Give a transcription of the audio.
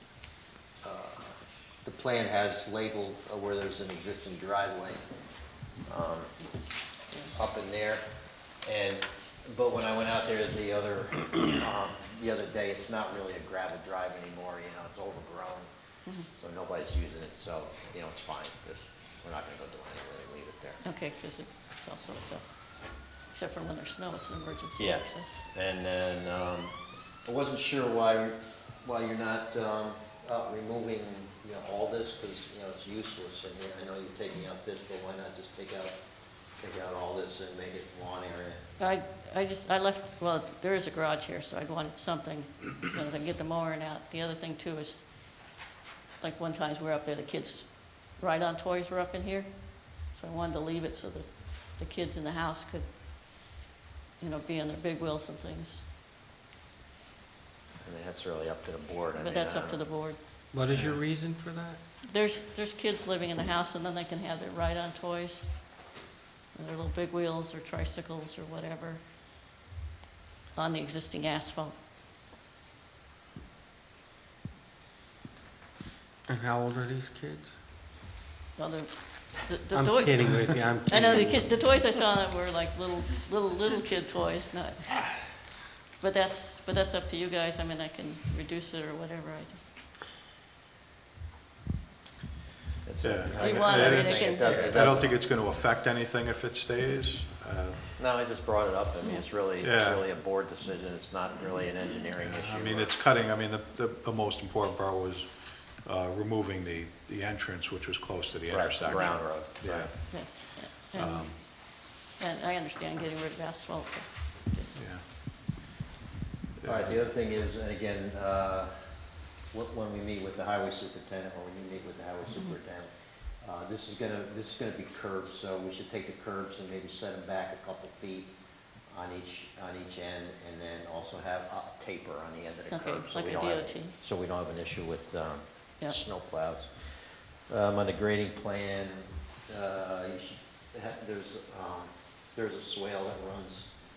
uh, the plan has labeled uh, where there's an existing driveway, um, up in there. And, but when I went out there the other, um, the other day, it's not really a gravel drive anymore, you know, it's overgrown. So nobody's using it, so, you know, it's fine, just, we're not gonna go do anything, leave it there. Okay, because it's also, it's a, except for when there's snow, it's an emergency Yeah, access. and then, um, I wasn't sure why, why you're not, um, uh, removing, you know, all this, because, you know, it's useless, and you- I know you're taking out this, but why not just take out, take out all this and make it lawn area? I, I just, I left, well, there is a garage here, so I wanted something, you know, to get the mowing out. The other thing too is, like one times we were up there, the kids' ride-on toys were up in here. So I wanted to leave it so that the kids in the house could, you know, be on their big wheels and things. I mean, that's really up to the board, I mean. uh, But that's I up to the don't- board. What is your reason for that? There's, there's kids living in the house, and then they can have their ride-on toys, and their little big wheels or tricycles or whatever, on the existing asphalt. And how old are these kids? Well, the, the- the I'm toy- kidding with you, I'm I kidding. know, the kid, the toys I saw that were like little, little, little kid toys, not, but that's, but that's up to you guys, I mean, I can reduce it or whatever, I just. It's Yeah, up to- Do you like I want- said, I mean, it's- it It doesn't- it I don't doesn't- think it's going to affect anything if it stays. Uh, No, I just brought it up, I mean, it's really, it's Yeah. really a board decision, it's not really an engineering issue. I mean, or- it's cutting, I mean, the- the, the most important part was uh, removing the, the entrance, which was close to the Right, intersection. Brown Road, Yeah, right. Yes, and, and I understand getting rid of asphalt, but just, yeah. All right, the other thing is, and again, uh, wh- when we meet with the highway superintendent, or when you meet with the Mm-hmm. highway superintendent, uh, this is gonna, this is gonna be curbs, so we should take the curbs and maybe set them back a couple feet on each, on each end, and then also have up taper on the end of the Okay, curb. so like we a don't have- DOT. So we don't have an issue with um, Yeah. snowplows. Um, On the grading plan, uh, you should, ha- there's, um, there's a swale that runs,